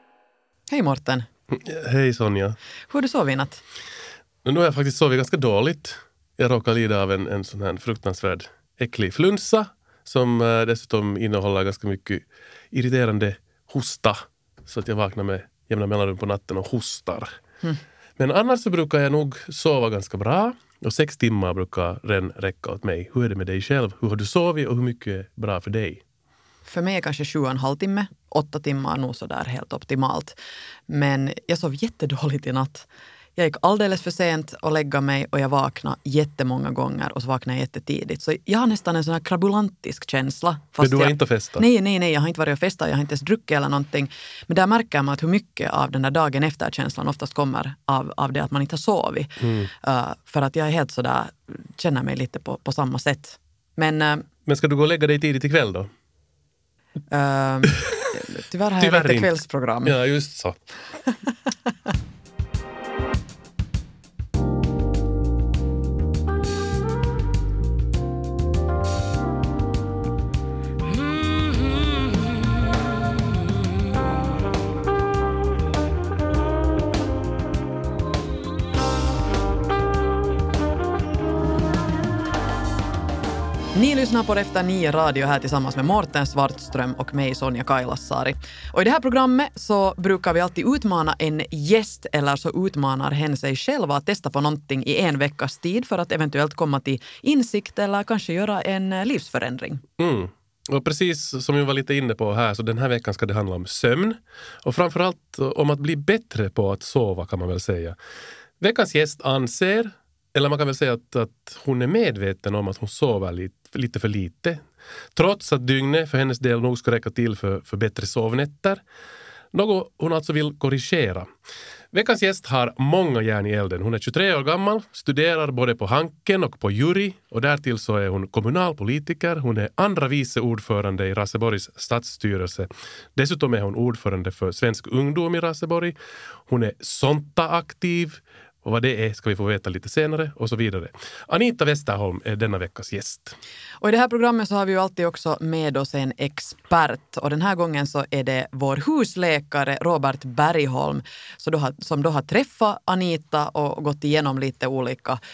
Hej Morten. Hej Sonja. Hur har du sovit i natt? Nu har jag faktiskt sovit ganska dåligt. Jag råkar lida av en, en sån här fruktansvärd äcklig flunsa som eh, dessutom innehåller ganska mycket irriterande hosta. Så att jag vaknar med jämna mellanrum på natten och hostar. Men annars så brukar jag nog sova ganska bra. Och sex timmar brukar den räcka åt mig. Hur är det med dig själv? Hur har du sovit och hur mycket är bra för dig? För mig är kanske sju och en halv timme. Åtta timmar nog sådär helt optimalt. Men jag sov jättedåligt i natt. Jag gick alldeles för sent och lägga mig och jag vaknade jättemånga gånger och så vaknade jag jättetidigt. Så jag har nästan en sån här krabulantisk känsla. Men du har jag, inte festat? Nej, nej, nej. Jag har inte varit och festat. Jag har inte ens druckit eller någonting. Men där märker man att hur mycket av den där dagen efter-känslan oftast kommer av, av det att man inte har sovit. Mm. Uh, för att jag är helt sådär, känner mig lite på, på samma sätt. Men uh, Men ska du gå och lägga dig tidigt ikväll då? Uh, tyvärr har jag Tyvärr inte. kvällsprogram. Ja, just så. Lyssnar på Efter nio radio här tillsammans med Morten Svartström och mig Sonja Kailasari. Och i det här programmet så brukar vi alltid utmana en gäst eller så utmanar hen sig själv att testa på någonting i en veckas tid för att eventuellt komma till insikt eller kanske göra en eh, livsförändring. Mm. Och precis som vi var lite inne på här, så den här veckan ska det handla om sömn. Och framförallt eh, om att bli bättre på att sova kan man väl säga. Veckans gäst anser, eller man kan väl säga att, att hon är medveten om att hon sover lite, lite för lite. Trots att dygnet för hennes del nog ska räcka till för, för bättre sovnätter. Något hon alltså vill korrigera. Veckans gäst har många järn i elden. Hon är 23 år gammal, studerar både på Hanken och på Jury och därtill så är hon kommunalpolitiker. Hon är andra vice ordförande i Raseborgs stadsstyrelse. Dessutom är hon ordförande för Svensk ungdom i Raseborg. Hon är Sonta-aktiv och vad det är ska vi få veta lite senare och så vidare. Anita Westerholm är denna veckas gäst. Och i det här programmet så har vi ju alltid också med oss en expert och den här gången så är det vår husläkare Robert Bergholm som då har, som då har träffat Anita och gått igenom lite olika